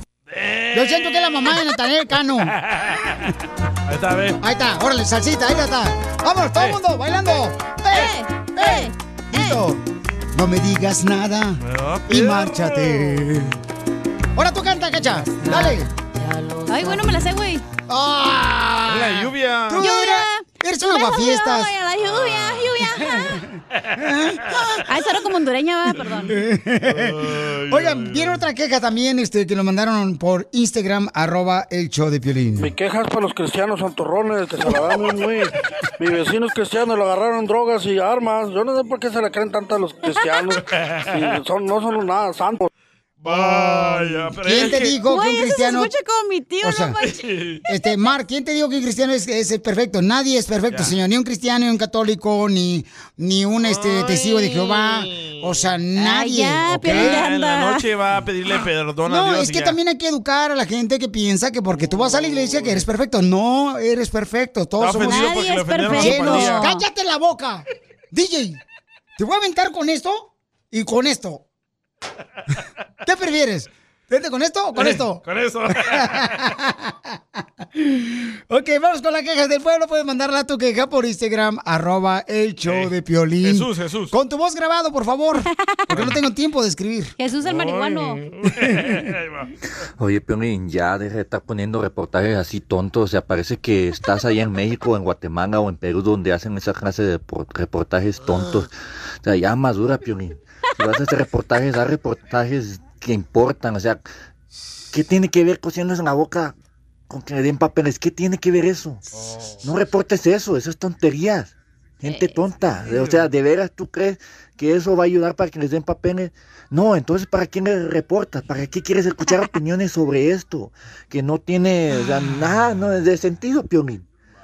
Yo siento que es la mamá de Natanel Cano. Ahí está, ve. Ahí está, órale, salsita, ahí está. Vamos, todo el mundo bailando. ¡Eh! ¡Eh! Listo. No me digas nada Ah, y márchate. Ahora tú canta, cacha. Dale. Ay, bueno, me la sé, güey. ¡Ah! La lluvia. Tú Eres una guafiestas. Ay, la lluvia, lluvia. ajá. Ay, solo Ah, como hondureña, ¿verdad? perdón. Oigan, vieron otra queja también este, que nos mandaron por Instagram, arroba el show de Piolín. Mi queja es para los cristianos santorrones, que se la dan muy, muy. Mis vecinos cristianos le agarraron drogas y armas. Yo no sé por qué se le creen tanto a los cristianos. Si son, no son nada santos. Vaya, pero ¿Quién te dijo que Güey, un eso cristiano... se escucha como mi tío, O sea, no manches. Este, Mark, ¿quién te dijo que un cristiano es, es el perfecto? Nadie es perfecto, Ya. señor. Ni un cristiano, ni un católico, ni, ni un este, testigo de Jehová. O sea, nadie. ¿ok? Ah, Ya en la noche va a pedirle perdón a Ah. No, Dios. es y que ya. también hay que educar a la gente que piensa que porque tú vas a la iglesia que eres perfecto. No eres perfecto. Todos Está somos ofendido porque Nadie le es ofendieron a su perfecto. pandilla. ¡Cállate la boca! DJ, te voy a aventar con esto y con esto. ¿Qué prefieres? ¿Vente con esto o con Eh, esto? Con eso. Ok, vamos con las quejas del pueblo. Puedes mandarla tu queja por Instagram, arroba el show de Piolín. Jesús, Jesús. Con tu voz grabado, por favor, porque no tengo tiempo de escribir. Jesús el marihuano. Ahí va. Oye, Piolín, ya deja de estar poniendo reportajes así tontos. O sea, parece que estás allá en México, en Guatemala o en Perú, donde hacen esa clase de por- reportajes tontos. O sea, ya madura, Piolín. Si vas a hacer reportajes, haz reportajes que importan. O sea, ¿qué tiene que ver cociéndose en la boca con que le den papeles? ¿Qué tiene que ver eso? No reportes eso, eso es tonterías. Gente tonta. O sea, ¿de veras tú crees que eso va a ayudar para que les den papeles? No, entonces ¿para quién le reportas? ¿Para qué quieres escuchar opiniones sobre esto? Que no tiene o sea, nada no, de sentido, Piolín.